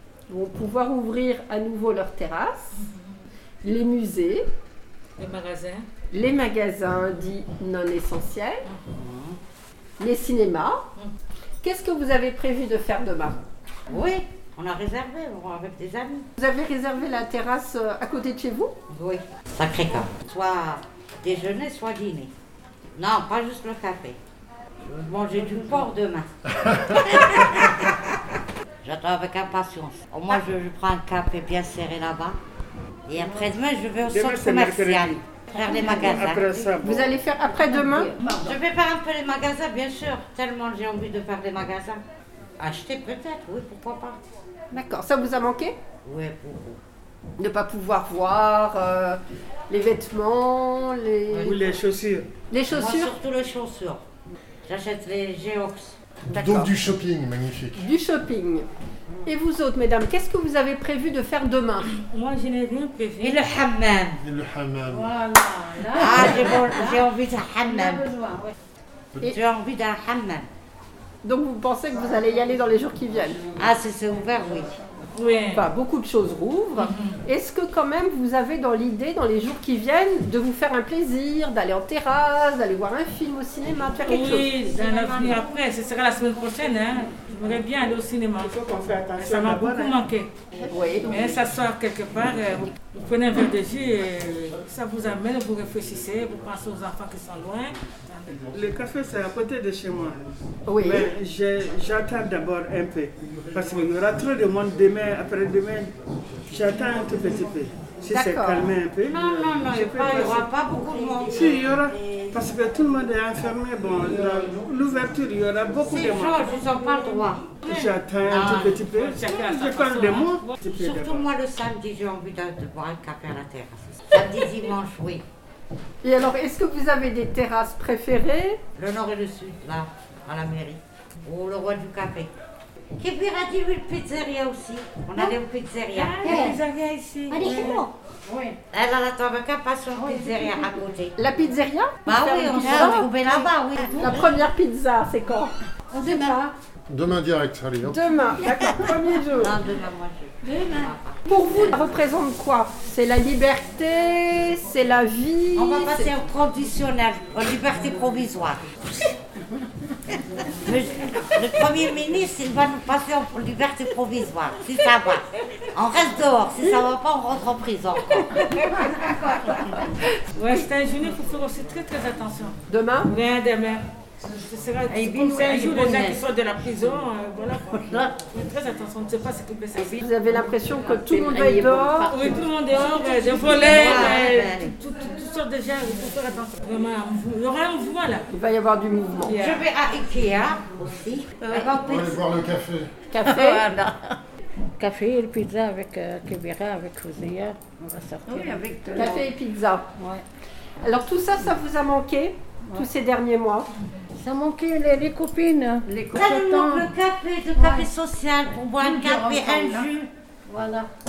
vont pouvoir ouvrir à nouveau leurs terrasses, les musées, Les magasins. les magasins dits non essentiels, les cinémas. Qu'est-ce que vous avez prévu de faire demain Oui, on a réservé on- avec des amis. Vous avez réservé la terrasse euh, à côté de chez vous Oui. Sacré cas. Soit déjeuner, soit dîner. Non, pas juste le café. Je vais manger du porc demain. J'attends avec impatience. Au moins, je, je prends un café bien serré là-bas. Et après-demain, je vais au Demain, centre c'est commercial. mercredi. Faire les magasins. Après ça, bon. Vous allez faire après-demain Je vais faire un peu les magasins, bien sûr. Tellement j'ai envie de faire les magasins. Acheter peut-être, oui, pourquoi pas. D'accord, ça vous a manqué Oui, beaucoup. Ne pas pouvoir voir euh, les vêtements, Ou les, les chaussures. les Moi, chaussures surtout les chaussures. J'achète les Geox. D'accord. Donc du shopping, magnifique. Du shopping. Et vous autres, mesdames, qu'est-ce que vous avez prévu de faire demain Moi, je n'ai rien prévu. Et le hammam. Et le hammam. Voilà, là, Ah, j'ai bon- j'ai envie d'un on a hammam. besoin. ouais. Et- J'ai envie d'un hammam. Donc vous pensez que vous allez y aller dans les jours qui viennent Ah, si c'est ouvert, oui. Oui. Enfin, beaucoup de choses rouvrent. Est-ce que quand même vous avez dans l'idée, dans les jours qui viennent, de vous faire un plaisir, d'aller en terrasse, d'aller voir un film au cinéma, de faire quelque chose Oui, dans l'avenir après, ce sera la semaine prochaine. Hein. J'aimerais bien aller au cinéma. Il faut qu'on fasse Ça attention m'a d'abord. beaucoup hein. manqué. Oui. Mais ça sort quelque part, euh, vous, vous prenez un verre de jus, euh, ça vous amène, vous réfléchissez, vous pensez aux enfants qui sont loin. Le café, c'est à côté de chez moi. Oui. Mais j'ai- j'attends d'abord un peu. Parce qu'il y aura trop de monde demain, après-demain. J'attends un tout petit peu. Si c'est D'accord. calmé un peu. Non, non, non, je il peux n'y aura passer. pas beaucoup de monde. Si, il y aura. Parce que tout le monde est enfermé. Bon, la- l'ouverture, il y aura beaucoup Ces de monde. gens, ils n'ont pas le droit. J'attends un Ah, tout petit peu. Je parle de moi. un petit peu hein. Surtout d'abord. moi, le samedi, j'ai envie de, de boire un café à la terrasse. Samedi, dimanche, oui. Et alors, est-ce que vous avez des terrasses préférées Le nord et le sud, là, à la mairie. Ou le roi du café. Qui verra dit oui, le pizzeria aussi. On Hein allait au pizzeria. Ah, arrivent ici. Elle a la avec impatience pizzeria à côté. La pizzeria Bah Faire oui, une on pizza s'est retrouvé là-bas, oui. La première pizza, c'est quand Demain direct, allez. hop. Demain, d'accord, premier jour. Non, demain, moi, je. Demain. Pour vous, ça représente quoi C'est la liberté, c'est la vie On va c'est- passer au conditionnel, en liberté provisoire. Le, le Premier ministre, il va nous passer en liberté provisoire, si ça va. On reste dehors, si ça va pas, on rentre en prison. Ouais, c'est un journée, il faut faire aussi très très attention. Demain Rien demain. Ce sera Et comme bisous, c'est un et jour, bonnes les gens qui fêtes. sortent de la prison, euh, voilà quoi. Faites très attention, on ne sait pas ce qui peut s'arriver. Vous avez l'impression que tout le monde va être dehors Oui, tout le monde dehors, euh, des volets, euh, Ouais, ouais. tout- tout- tout- toutes sortes de gens, il faut faire attention. Vraiment, un mou- il y aura un mouvement là. Il va y avoir du mouvement. Je vais à Ikea aussi. Elle va au On va aller pizza- boire le café. Café Café et pizza avec euh, Kibera, avec Rosia. On va sortir. Oh, Café et pizza. Ouais. Alors tout ça, ça vous a manqué tous ces derniers mois Ça manquait les, les copines. Les Ça nous manque le café, le café social pour boire un café, un jus. Voilà.